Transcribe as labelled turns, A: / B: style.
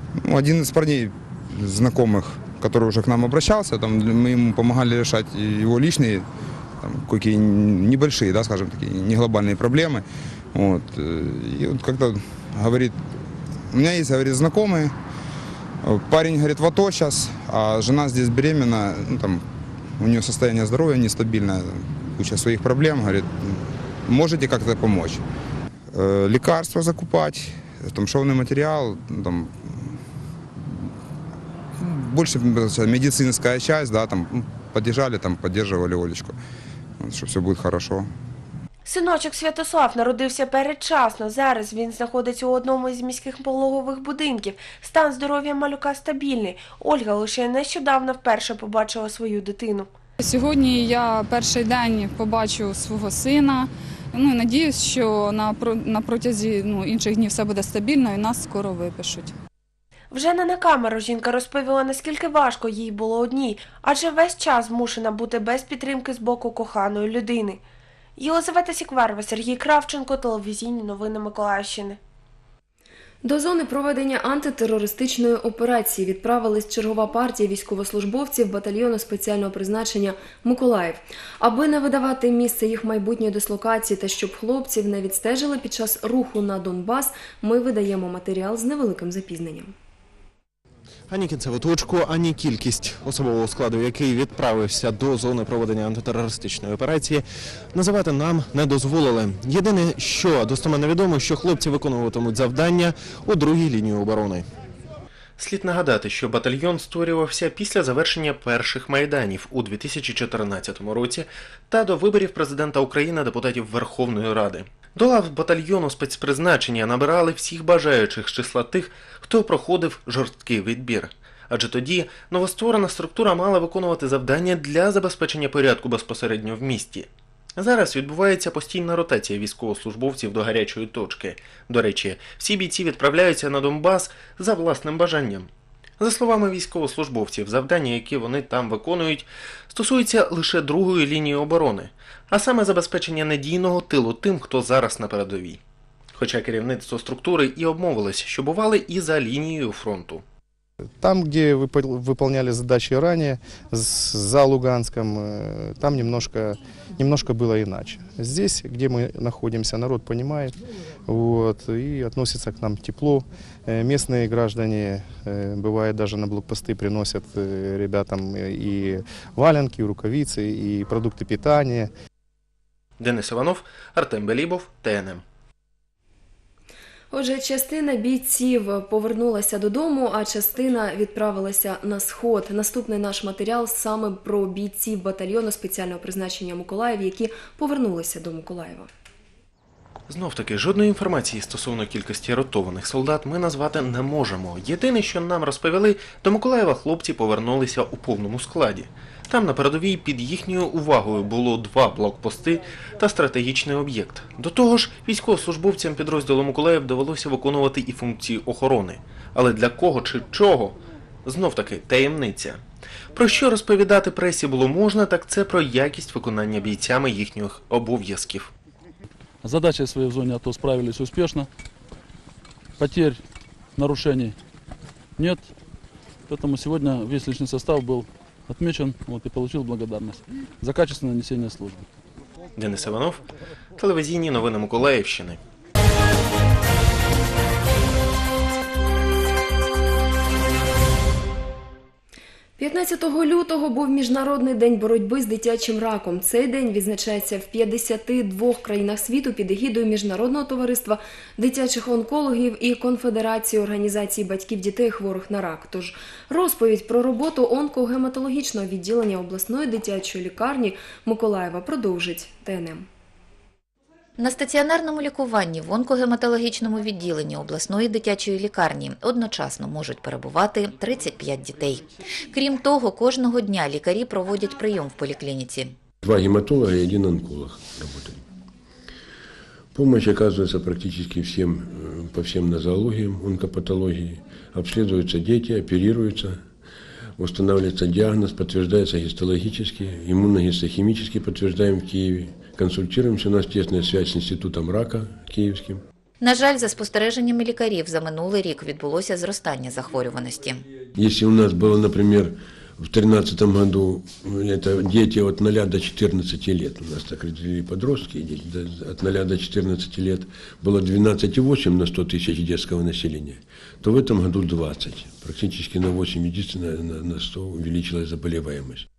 A: Один з парнів знайомих, який вже к нам обращався, ми йому допомагали рішати його лічні там, какие небольшие, да, скажем, такие не глобальные проблемы. Вот. э, И вот как-то говорит, у меня есть, говорит, знакомый, э, парень, говорит, в АТО сейчас, а жена здесь беременна, ну, там, у нее состояние здоровья нестабильное, куча своих проблем, говорит, можете как-то помочь? Э, Лекарства закупать, там, шовный материал, ну, там, больше медицинская часть, да, там ну, поддержали, там поддерживали Олечку, что все будет хорошо.
B: Синочок Святослав народився передчасно. Зараз він знаходиться у одному із міських пологових будинків. Стан здоров'я малюка стабільний. Ольга лише нещодавно вперше побачила свою дитину.
C: Сьогодні я перший день побачу свого сина. Ну і надіюсь, що на про- на протязі ну, інших днів все буде стабільно і нас скоро випишуть.
B: Вже не на камеру жінка розповіла, наскільки важко їй було одній, адже весь час змушена бути без підтримки з боку коханої людини. Єлизавета Сікварова, Сергій Кравченко, телевізійні новини Миколаївщини.
D: До зони проведення антитерористичної операції відправилась чергова партія військовослужбовців батальйону спеціального призначення Миколаїв. Аби не видавати місце їх майбутньої дислокації та щоб хлопців не відстежили під час руху на Донбас, ми видаємо матеріал з невеликим запізненням.
E: Ані кінцеву точку, ані кількість особового складу, який відправився до зони проведення антитерористичної операції, називати нам не дозволили. Єдине, що достеменно відомо, що хлопці виконуватимуть завдання у другій лінії оборони.
F: Слід нагадати, що батальйон створювався після завершення перших майданів у 2014 році та до виборів президента України депутатів Верховної Ради. До лав батальйону спецпризначення набирали всіх бажаючих з числа тих, хто проходив жорсткий відбір. Адже тоді новостворена структура мала виконувати завдання для забезпечення порядку безпосередньо в місті. Зараз відбувається постійна ротація військовослужбовців до гарячої точки. До речі, всі бійці відправляються на Донбас за власним бажанням. За словами військовослужбовців, завдання, які вони там виконують, стосуються лише другої лінії оборони, а саме забезпечення надійного тилу тим, хто зараз на передовій. Хоча керівництво структури і обмовилось, що бували і за лінією фронту.
G: Там, где выполняли задачи ранее, за Луганском, э, там немножко, немножко было иначе. Здесь, где мы находимся, народ понимает вот, и относится к нам тепло. Э, местные граждане, э, бывает, даже на блокпосты приносят ребятам и валенки, и рукавицы, и продукты питания.
F: Денис Иванов, Артем Белібов, ТНМ.
D: Отже, частина бійців повернулася додому, а частина відправилася на сход. Наступний наш матеріал саме про бійців батальйону спеціального призначення Миколаїв, які повернулися до Миколаєва.
F: Знов таки, жодної інформації стосовно кількості ротованих солдат ми назвати не можемо. Єдине, що нам розповіли, до Миколаєва хлопці повернулися у повному складі. Там на передовій під їхньою увагою було два блокпости та стратегічний об'єкт. До того ж, військовослужбовцям підрозділу Миколаїв довелося виконувати і функції охорони. Але для кого чи чого? Знов таки таємниця. Про що розповідати пресі було можна, так це про якість виконання бійцями їхніх обов'язків.
H: Задачи свои в зоне АТО справились успешно. Потерь, нарушений нет. Поэтому сегодня весь личный состав был отмечен вот, и получил благодарность за качественное несение службы.
F: Денис Иванов. телевізійні новини Миколаевщины.
D: 15 лютого був міжнародний день боротьби з дитячим раком. Цей день відзначається в 52 країнах світу під егідою міжнародного товариства дитячих онкологів і конфедерації організацій батьків дітей хворих на рак. Тож розповідь про роботу онкогематологічного відділення обласної дитячої лікарні Миколаєва продовжить ТНМ.
I: На стаціонарному лікуванні в онкогематологічному відділенні обласної дитячої лікарні одночасно можуть перебувати 35 дітей. Крім того, кожного дня лікарі проводять прийом в поліклініці.
J: Два гематолога и один онколог работали. Помощь оказывается практически всем, э, по всем нозологиям, онкопатологии. Обследуются дети, оперируются, устанавливается диагноз, подтверждается гистологически, иммуногистохимически подтверждаем в Киеве консультуємося. У нас тісна связь з інститутом рака київським.
I: На жаль, за спостереженнями лікарів за минулий рік відбулося зростання захворюваності.
J: Якщо у нас було, наприклад, в 2013 году э, это дети от 0 до 14 лет, у нас так разделили подростки, дети от 0 до 14 лет было 12,8 на 100 тысяч детского населения, то в этом году 20, практически на 8 единиц на 100 увеличилась заболеваемость.